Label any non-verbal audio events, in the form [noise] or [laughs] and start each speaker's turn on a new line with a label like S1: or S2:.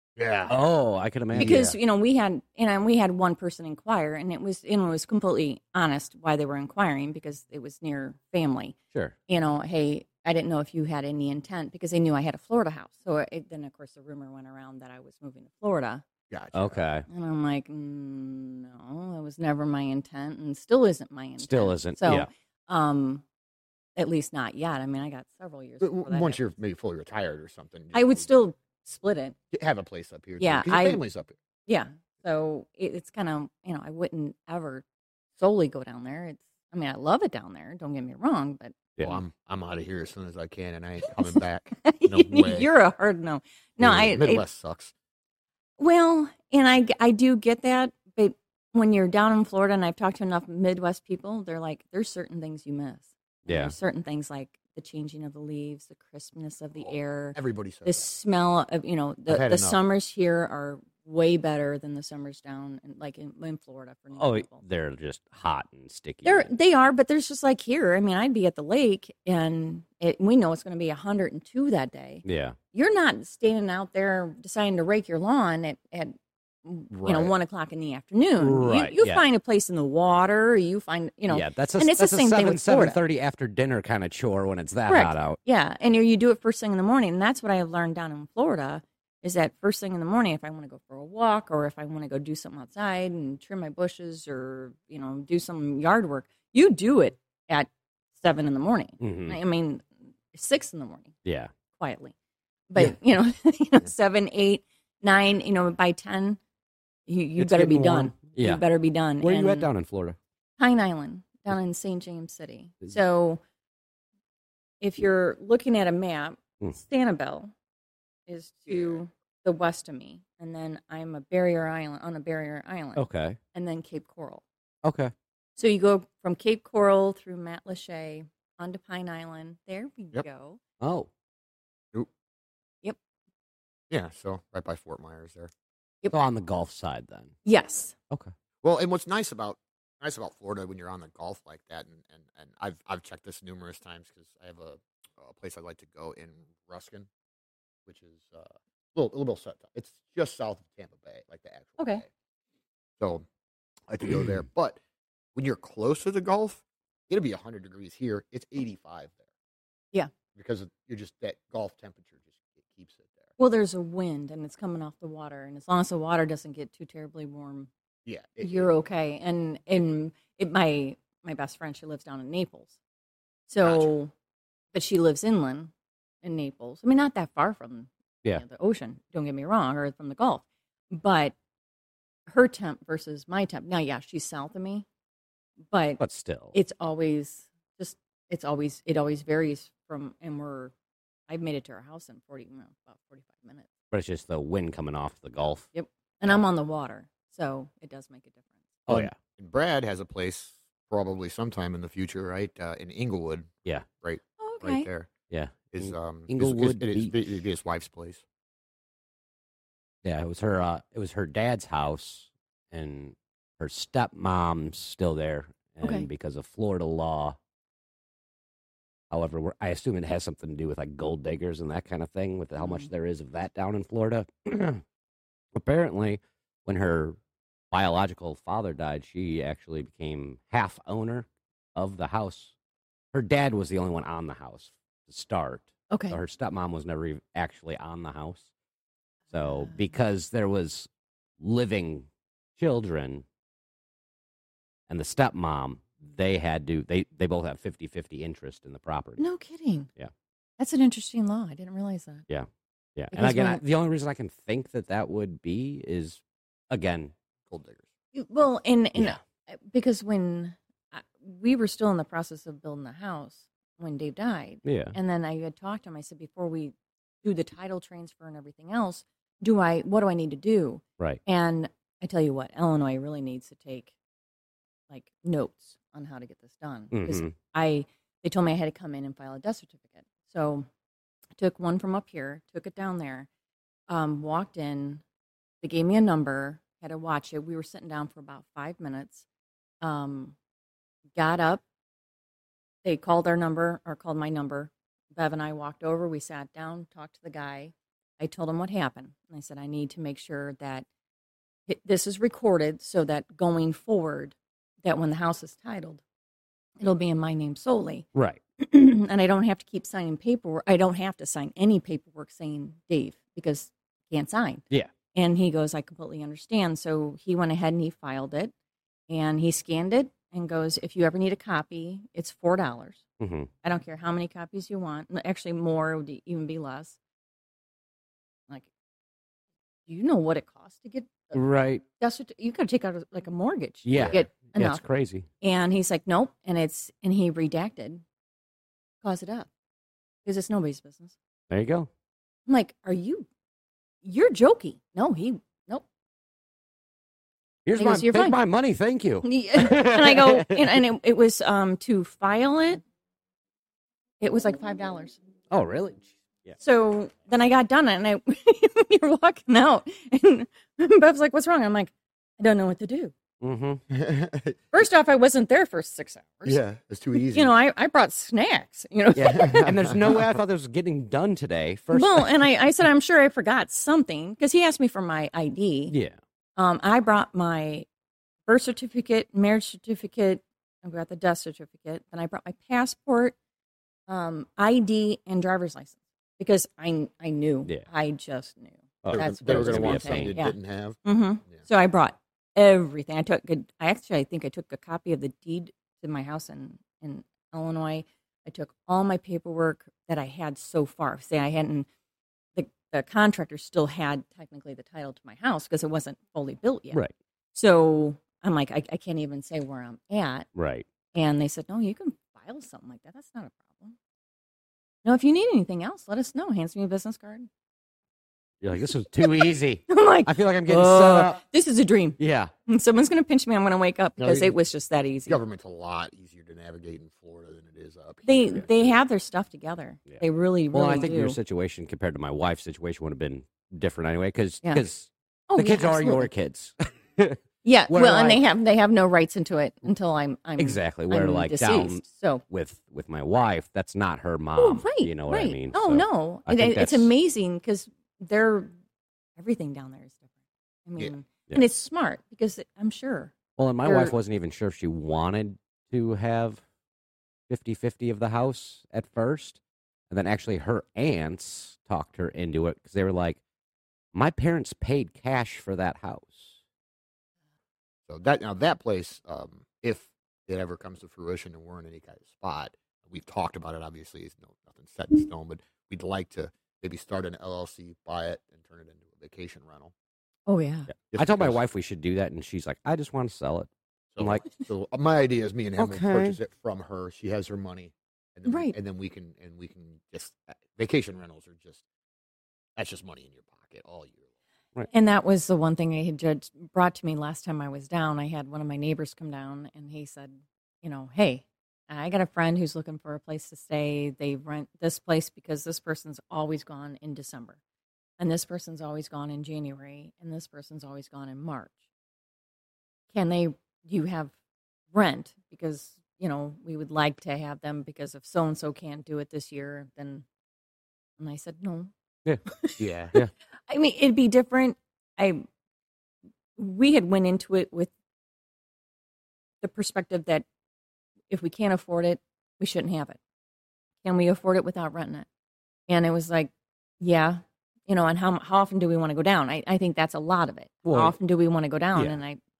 S1: Yeah.
S2: Oh, I can imagine.
S3: because you know we had and we had one person inquire and it was and it was completely honest why they were inquiring because it was near family
S2: sure.
S3: you know, hey, I didn't know if you had any intent because they knew I had a Florida house. So it, then, of course, the rumor went around that I was moving to Florida.
S1: Gotcha.
S2: Okay.
S3: And I'm like, mm, no, that was never my intent and still isn't my intent.
S2: Still isn't.
S3: So,
S2: yeah.
S3: um, at least not yet. I mean, I got several years.
S1: But
S3: before
S1: w-
S3: that
S1: Once you're
S3: happens.
S1: maybe fully retired or something,
S3: I would still split it.
S1: have a place up here. too,
S3: Yeah,
S1: 'cause your
S3: I-
S1: family's up here.
S3: Yeah. So it, it's kind of, you know, I wouldn't ever solely go down there. It's, I mean, I love it down there. Don't get me wrong, but [laughs]
S2: Yeah.
S1: Well, I'm I'm out of here as soon as I can, and I ain't coming back. No way.
S3: you're a hard no.
S1: Yeah,
S3: No, I, it-
S1: Midwest sucks.
S3: Well, and I, I do get that, but when you're down in Florida, and I've talked to enough Midwest people, they're like, there's certain things you miss. And
S2: Yeah.
S3: There's certain things like the changing of the leaves, the crispness of the
S1: Oh,
S3: air,
S1: Everybody says
S3: the
S1: that.
S3: smell of, you know, the,
S1: I've had
S3: the
S1: enough.
S3: summers here are way better than the summers down in, like in, in Florida for new
S2: Oh,
S3: people.
S2: they're just hot and sticky.
S3: They're, they are, but there's just like here. I mean, I'd be at the lake and it, we know it's going to be 102 that day
S2: yeah.
S3: you're not standing out there deciding to rake your lawn at, at you know
S1: Right.
S3: one o'clock in the afternoon.
S2: Right,
S3: You, you
S2: yeah.
S3: find a place in the water. You find you know
S2: yeah, that's a,
S3: and it's the
S2: that's a
S3: same thing
S2: 7,
S3: with Florida.
S2: 7.30 after dinner kind of chore when it's that
S3: Correct.
S2: hot out.
S3: Yeah, and you- you do it first thing in the morning, and that's what I have learned down in Florida is that first thing in the morning, if I want to go for a walk or if I want to go do something outside and trim my bushes or you know do some yard work, you do it at seven in the morning.
S2: Mhm.
S3: I mean, six in the morning
S2: Yeah.
S3: quietly, but [laughs] you know, you know, seven, eight, nine, you know, by ten, you you
S2: It's
S3: better be
S2: getting warm.
S3: done.
S2: Yeah.
S3: You better be done.
S2: Where are you at
S3: And-
S2: down in Florida?
S3: Pine Island down in St. James City.
S2: Is-
S3: So if you're looking at a map,
S2: Hmm.
S3: Sanibel is to the west of me, and then I'm a barrier island on a barrier island,
S2: Okay.
S3: and then Cape Coral.
S2: Okay.
S3: So you go from Cape Coral through Matlacha onto Pine Island. There we
S1: Yep.
S3: go.
S2: Oh,
S1: Yeah, so right by Fort Myers there.
S3: Yep.
S2: so on the Gulf side then.
S3: Yes.
S1: Well, and what's nice about nice about Florida when you're on the Gulf like that, and and, and I've I've checked this numerous times because I have a, a place I'd like to go in Ruskin, which is uh, a little a little bit south. It's just south of Tampa Bay, like the actual.
S3: Okay.
S1: Bay. So I like to go
S3: [clears throat]
S1: there, but when you're close to the Gulf, it'll be 100 degrees here. It's 85 there.
S3: Yeah.
S1: Because of, you're just that Gulf temperature just it keeps it there.
S3: Well, there's a wind, and it's coming off the water, and as long as the water doesn't get too terribly warm,
S1: Yeah. it- it-
S3: you're okay. And and it, my my best friend, she lives down in Naples, so but she lives inland in Naples. I mean, not that far from you
S2: Yeah.
S3: know, the ocean. Don't get me wrong, or from the Gulf, but her temp versus my temp. Now, yeah, she's south of me, but
S2: But still.
S3: it's always just it's always it always varies from. And we're I've made it to her house in forty well, about forty five minutes,
S2: but it's just the wind coming off the Gulf.
S3: and I'm on the water, so it does make a difference.
S2: Oh,
S1: Um,
S2: yeah.
S1: And Brad has a place probably sometime in the future, right? Uh, in Inglewood.
S2: Yeah.
S1: Right
S3: Oh,
S1: right there.
S2: Yeah.
S1: Is
S2: In-
S1: um is- is-
S2: Inglewood
S1: it is-
S2: Beach.
S1: it'd be his wife's [laughs] place.
S2: Yeah, it was her. Uh, it was her dad's house, and her stepmom's still there. And
S3: Okay.
S2: because of Florida law, however, we're, I assume it has something to do with like gold diggers and that kind of thing, with how much
S3: Mhm.
S2: there is of that down in Florida. [clears throat] Apparently, when her biological father died, she actually became half owner of the house. Her dad was the only one on the house to start,
S3: Okay.
S2: so her stepmom was never ev- actually on the house. So
S3: Ah.
S2: because there was living children and the stepmom, they had to they they both have 50-50 interest in the property.
S3: No kidding.
S2: Yeah.
S3: That's an interesting law. I didn't realize that.
S2: yeah. And
S3: because
S2: again, I,
S3: when-
S2: the only reason I can think that that would be is again,
S1: Gold diggers.
S3: You- Well, and, and
S2: Yeah.
S3: uh, because when I, we were still in the process of building the house when Dave died,
S2: yeah.
S3: and then I had talked to him, I said, before we do the title transfer and everything else, do I, what do I need to do?
S2: Right.
S3: And I tell you what, Illinois really needs to take like notes on how to get this done. 'Cause
S2: Mhm.
S3: I they told me I had to come in and file a death certificate. So I took one from up here, took it down there, um, walked in, they gave me a number, had to watch it. We were sitting down for about five minutes. Um, got up, they called our number or called my number. Bev and I walked over, we sat down, talked to the guy. I told him what happened. And I said, I need to make sure that it, this is recorded so that going forward, that when the house is titled, it'll be in my name solely. [clears throat]
S2: Right.
S3: and I don't have to keep signing paperwork. I don't have to sign any paperwork saying Dave because I can't sign.
S2: Yeah.
S3: And he goes, I completely understand. So he went ahead and he filed it and he scanned it and goes, if you ever need a copy, it's $4.
S2: hmm
S3: I don't care how many copies you want. No, Actually, more would e, even be less. Like, do you know what it costs to get?
S2: Right.
S3: That's what you got to take out like a mortgage. to
S2: Yeah.
S3: get
S2: Yeah,
S3: enough.
S2: it's crazy.
S3: And he's like, nope. And it's and he redacted, cause it up, because it's nobody's business.
S2: There you go.
S3: I'm like, are you? You're joking. No, he nope.
S2: Here's
S3: He
S2: my
S3: goes, "You're
S2: take
S3: fine."
S2: my money. Thank you.
S3: [laughs] and I go and, and it, it was um to file it. It was like five dollars.
S2: [laughs]
S3: [laughs]
S2: Oh, really? Yeah.
S3: So then I got done and I [laughs] you're walking out and [laughs] Bev's like, What's wrong? I'm like, I don't know what to do.
S2: Mm-hmm.
S3: First off, I wasn't there for six hours.
S1: yeah, it's too easy.
S3: [laughs] You know, I, I brought snacks, you know.
S2: Yeah.
S1: [laughs]
S2: and there's
S3: [laughs]
S2: no way I thought this was getting done today. First
S3: well, and I, I said, I'm sure I forgot something because he asked me for my ID.
S2: Yeah.
S3: Um, I brought my birth certificate, marriage certificate. I brought the death certificate. Then I brought my passport, um, ID, and driver's license because I I knew.
S2: Yeah.
S3: I just knew.
S2: Oh,
S1: They were-
S3: That's
S1: they were
S3: what
S1: going to
S3: it's Uh, gonna
S1: want
S3: be a
S1: something
S3: pain.
S1: they
S3: Yeah.
S1: didn't have.
S3: Mm-hmm.
S1: Yeah.
S3: So I brought everything. I took good. I actually I think I took a copy of the deed to my house in in Illinois. I took all my paperwork that I had so far. Say I hadn't. The, the contractor still had technically the title to my house because it wasn't fully built yet.
S2: Right.
S3: So I'm like, I, I can't even say where I'm at.
S2: Right.
S3: And they said, no, you can file something like that. That's not a problem. No, if you need anything else, let us know. Hands me a business card. [laughs]
S2: You're like, this was too easy.
S3: I'm like,
S2: I feel like I'm getting
S3: "Oh,
S2: set up.
S3: This is a dream.
S2: Yeah.
S3: When [laughs] someone's going to pinch me. I'm going to wake up
S1: No,
S3: because
S1: you-
S3: it was just that easy.
S1: Government's a lot easier to navigate in Florida than it is up
S3: They
S1: here.
S3: they have their stuff together.
S2: Yeah.
S3: They really
S2: Well,
S3: really
S2: I think
S3: do.
S2: your situation compared to my wife's situation would have been different anyway because
S3: Yeah. oh,
S2: the
S3: yeah,
S2: kids are your
S3: absolutely.
S2: kids. [laughs]
S3: yeah.
S2: where,
S3: Well, and
S2: like-
S3: they have they have no rights into it until I'm I'm
S2: exactly.
S3: I'm
S2: We're like
S3: deceased.
S2: down
S3: So
S2: with with my wife. That's not her mom.
S3: oh right,
S2: You know what
S3: right.
S2: I mean?
S3: Oh
S2: So-
S3: no,
S2: I
S3: It-
S2: think
S3: it's
S2: that's-
S3: amazing because they're everything down there is different. I
S1: Yeah.
S3: mean,
S2: Yeah.
S3: and it's smart because it- I'm sure
S2: Well, and my
S3: You're-
S2: wife wasn't even sure if she wanted to have 50 50 of the house at first. And then actually, her aunts talked her into it because they were like, my parents paid cash for that house.
S1: So that now that place, um, if it ever comes to fruition and we're in any kind of spot, we've talked about it. Obviously, it's no nothing set in stone, but we'd like to maybe start an LLC, buy it, and turn it into a vacation rental.
S3: Oh yeah.
S1: Just
S2: I told my
S1: because-
S2: wife we should do that. And she's like, I just want to sell it.
S1: So,
S2: I'm like,
S1: [laughs] so uh, my idea is me and him
S2: Okay.
S1: will purchase it from her. She has her money, and then we-
S3: Right.
S1: and then we can and we can just uh, vacation rentals are just that's just money in your pocket all year.
S3: And that was the one thing I had judged brought to me last time I was down. I had one of my neighbors come down and he said, you know, hey, I got a friend who's looking for a place to stay. They rent this place because this person's always gone in December. And this person's always gone in January. And this person's always gone in March. Can they you have rent? Because, you know, we would like to have them because if so and so can't do it this year, then and I said, No,
S1: Yeah,
S3: I mean, it'd be different. I we had went into it with the perspective that if we can't afford it, we shouldn't have it. Can we afford it without renting it? And it was like, yeah, you know. And how how often do we want to go down? I, I think that's a lot of it.
S2: Well,
S3: how often do we want to go down?
S2: yeah.
S3: And I